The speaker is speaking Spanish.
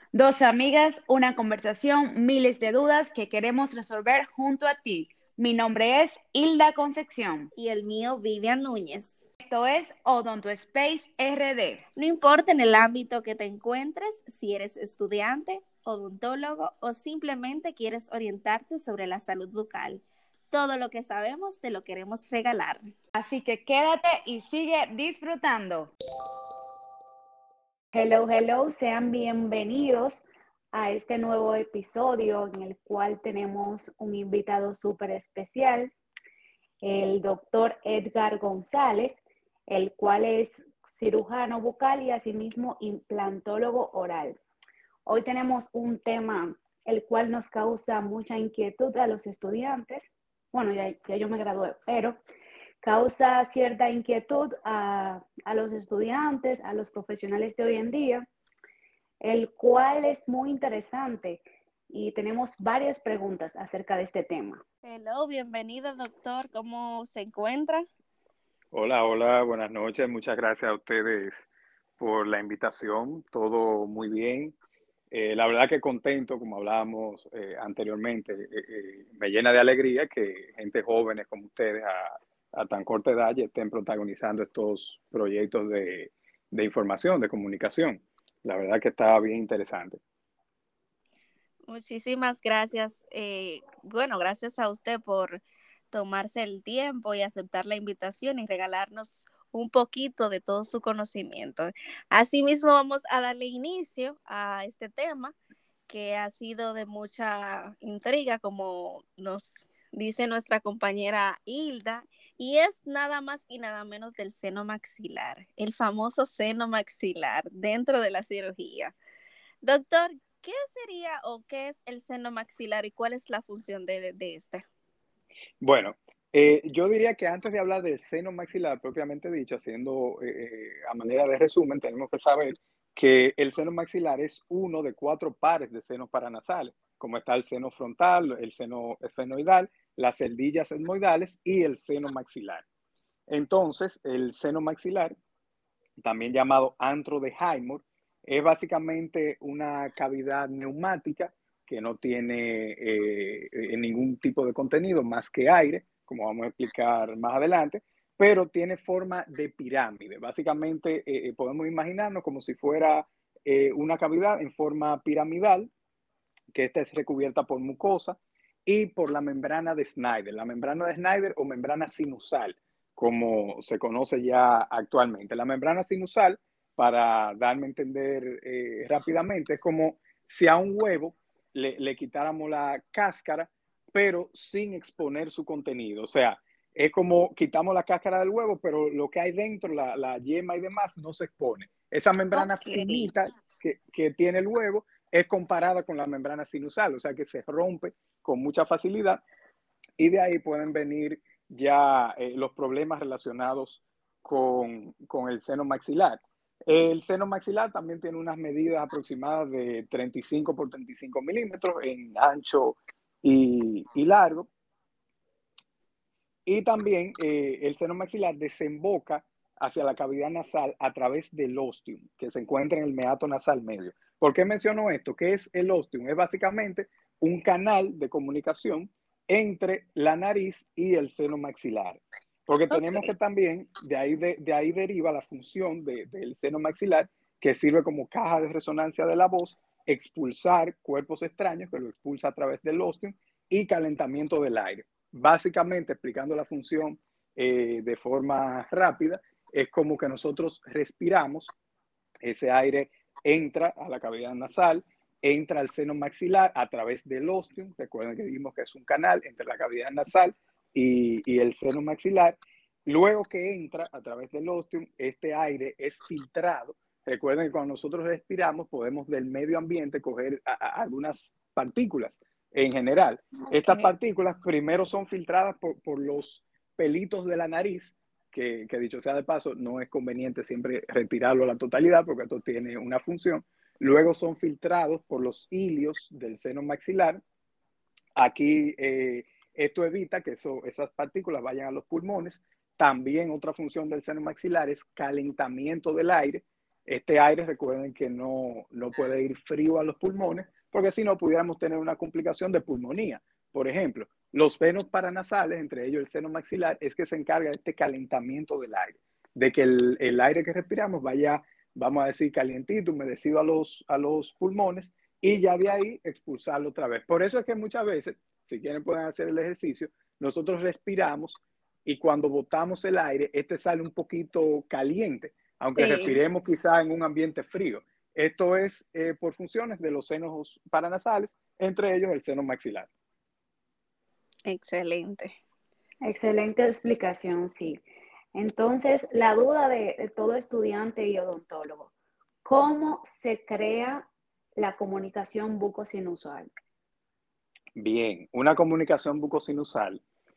Dos amigas, una conversación, miles de dudas que queremos resolver junto a ti. Mi nombre es Hilda Concepción. Y el mío, Vivian Núñez. Esto es Odonto Space RD. No importa en el ámbito que te encuentres, si eres estudiante, odontólogo o simplemente quieres orientarte sobre la salud bucal. Todo lo que sabemos te lo queremos regalar. Así que quédate y sigue disfrutando. Hello, hello, sean bienvenidos a este nuevo episodio en el cual tenemos un invitado súper especial, el doctor Edgar González, el cual es cirujano bucal y asimismo implantólogo oral. Hoy tenemos un tema el cual nos causa mucha inquietud a los estudiantes bueno, ya, yo me gradué, pero causa cierta inquietud a, los estudiantes, a los profesionales de hoy en día, el cual es muy interesante y tenemos varias preguntas acerca de este tema. Hello, bienvenido doctor, ¿cómo se encuentra? Hola, hola, buenas noches, muchas gracias a ustedes por la invitación, todo muy bien. Eh, la verdad que contento, como hablábamos eh, anteriormente, eh, me llena de alegría que gente jóvenes como ustedes a, tan corta edad ya estén protagonizando estos proyectos de, de, información, de comunicación. La verdad que está bien interesante. Muchísimas gracias. bueno, gracias a usted por tomarse el tiempo y aceptar la invitación y regalarnos un poquito de todo su conocimiento. Asimismo, vamos a darle inicio a este tema que ha sido de mucha intriga, como nos dice nuestra compañera Hilda, y es nada más y nada menos del seno maxilar, el famoso seno maxilar dentro de la cirugía. Doctor, ¿qué sería o qué es el seno maxilar y cuál es la función de, este? Bueno, eh, yo diría que antes de hablar del seno maxilar propiamente dicho, haciendo eh, eh, a manera de resumen, tenemos que saber que el seno maxilar es uno de cuatro pares de senos paranasales, como está el seno frontal, el seno esfenoidal, las celdillas etmoidales y el seno maxilar. Entonces, el seno maxilar, también llamado antro de Highmore, es básicamente una cavidad neumática que no tiene ningún tipo de contenido más que aire, como vamos a explicar más adelante, pero tiene forma de pirámide. Básicamente eh, eh, podemos imaginarnos como si fuera eh, una cavidad en forma piramidal, que esta es recubierta por mucosa y por la membrana de Snyder, la membrana de Snyder o membrana sinusal, como se conoce ya actualmente. La membrana sinusal, para darme a entender rápidamente, es como si a un huevo le quitáramos la cáscara pero sin exponer su contenido. O sea, es como quitamos la cáscara del huevo, pero lo que hay dentro, la, yema y demás, no se expone. Esa membrana finita que, tiene el huevo es comparada con la membrana sinusal, o sea que se rompe con mucha facilidad y de ahí pueden venir ya eh, los problemas relacionados con, con, el seno maxilar. El seno maxilar también tiene unas medidas aproximadas de 35 por 35 milímetros en ancho y, largo. Y también eh, el seno maxilar desemboca hacia la cavidad nasal a través del ostium, que se encuentra en el meato nasal medio. ¿Por qué menciono esto? ¿Qué es el ostium? Es básicamente un canal de comunicación entre la nariz y el seno maxilar. Porque tenemos que también, de ahí, de, ahí deriva la función del seno maxilar, que sirve como caja de resonancia de la voz expulsar cuerpos extraños, que lo expulsa a través del ostium, y calentamiento del aire. Básicamente, explicando la función eh, de forma rápida, es como que nosotros respiramos, ese aire entra a la cavidad nasal, entra al seno maxilar a través del ostium, recuerden que dijimos que es un canal entre la cavidad nasal y, y el seno maxilar, luego que entra a través del ostium, este aire es filtrado Recuerden que cuando nosotros respiramos podemos del medio ambiente coger algunas partículas en general. Estas partículas primero son filtradas por, los pelitos de la nariz, que, dicho sea de paso, no es conveniente siempre retirarlo a la totalidad porque esto tiene una función. Luego son filtrados por los hilios del seno maxilar. Aquí eh, esto evita que esas partículas vayan a los pulmones También otra función del seno maxilar es calentamiento del aire. Este aire, recuerden que no, no puede ir frío a los pulmones, porque si no pudiéramos tener una complicación de pulmonía. Por ejemplo, los venos paranasales, entre ellos el seno maxilar, es que se encarga de este calentamiento del aire, de que el, el aire que respiramos vaya, vamos a decir, calientito, humedecido a los, a los pulmones y ya de ahí expulsarlo otra vez. Por eso es que muchas veces, si quieren pueden hacer el ejercicio, nosotros respiramos y cuando botamos el aire, este sale un poquito caliente, aunque respiremos quizá en un ambiente frío. Esto es eh, por funciones de los senos paranasales, entre ellos el seno maxilar. Excelente. Excelente explicación, sí. Entonces, la duda de, todo estudiante y odontólogo, ¿cómo se crea la comunicación bucosinusal? Bien, una comunicación bucosinusal